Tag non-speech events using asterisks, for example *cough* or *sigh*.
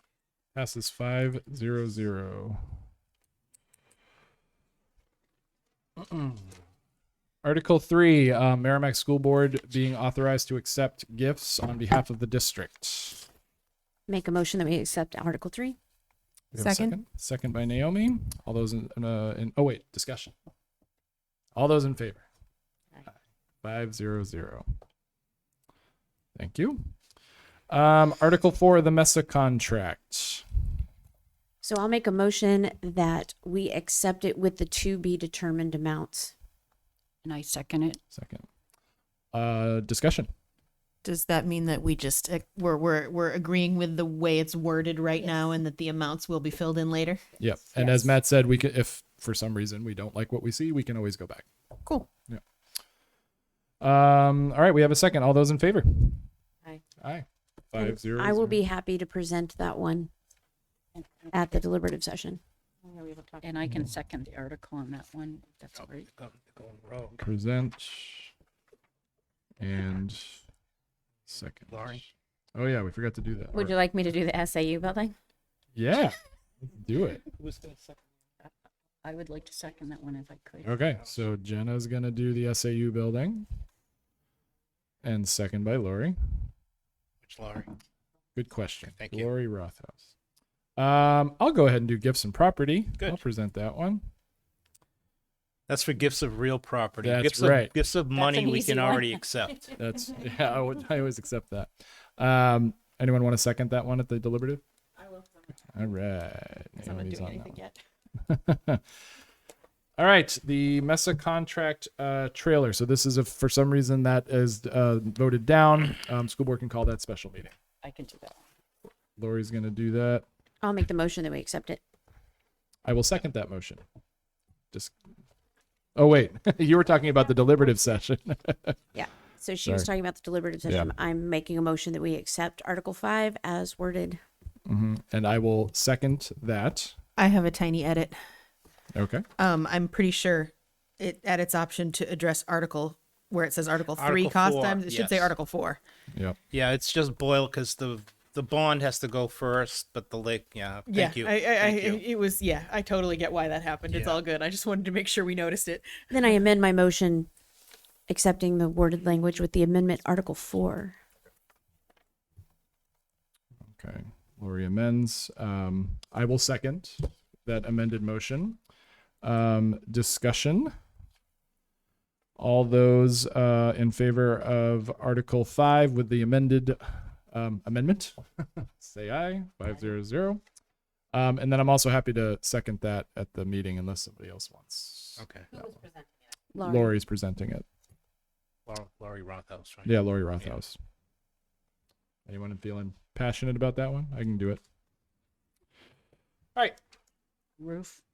Passes 5 0 0. *clears throat* Article 3 uh, Merrimack School Board being authorized to accept gifts on behalf of the district. Make a motion that we accept Article Three. We have a Second. second. Second by Naomi. All those in, uh, in oh wait, discussion. All those in favor. Aye. Five zero zero. Thank you. Um, Article four, the Mesa contract. So I'll make a motion that we accept it with the to be determined amounts. And I second it. Second. Uh, discussion. Does that mean that we just uh, we're we're we're agreeing with the way it's worded right now, and that the amounts will be filled in later? Yep. And as Matt said, we could, if for some reason we don't like what we see, we can always go back. Cool. Um, all right, we have a second. All those in favor. Aye. Aye. And Five zero. I will zero. be happy to present that one at the deliberative session. And I Mm-hmm. can second the article on that one. if That's great. present and second. Oh yeah, we forgot to do that. Would Or- you like me to do the SAU building? yeah. let's Do it. I would like to second that one if I could. Okay. So Jenna's gonna do the SAU building. And second by Lori. Which Laurie? Good question. Thank you. Lori Rothaus. Um, I'll go ahead and do gifts and property. I'll Good. present that one. That's for gifts of real property. That's gifts right. Of, gifts of money an we easy can one. already accept. That's *laughs* yeah, I, would, I always accept that. Um, anyone want to second that one at the deliberative? I will. All right. Naomi's on that one. yet. *laughs* All right, the Mesa contract uh, trailer. So this is if for some reason that is uh, voted down, um, school board can call that special meeting. I can do that. Lori's going to do that. I'll make the motion that we accept it. I will second that motion. Just. Oh wait, *laughs* you were talking about the deliberative session. *laughs* Yeah. So she was Sorry. talking about the deliberative Yeah. session. I'm making a motion that we accept Article Five as worded. Mhm. And I will second that. I have a tiny edit. Okay. Um, I'm pretty sure it at its option to address article where it says Article Three Article cost four, times. It should say yes. Article Four. Yep. Yeah, it's just boil because the the bond has to go first, but the lake. Yeah, thank yeah, you. I, I, thank I, you. it was yeah. I totally get why that happened. It's Yeah. all good. I just wanted to make sure we noticed it. Then I amend my motion accepting the worded language with the amendment Article Four. Okay. Lori amends. Um, I will second that amended motion. Um, discussion. All those uh, in favor of Article 5 with the amended um, amendment, *laughs* say aye. 500. Um, and then I'm also happy to second that at the meeting unless somebody else wants. okay. Lauren. Lori's presenting it. Lau- Laurie Rothaus, right? Yeah, Lori Rothaus. Anyone feeling passionate about that one? I can do it. All right. Roof.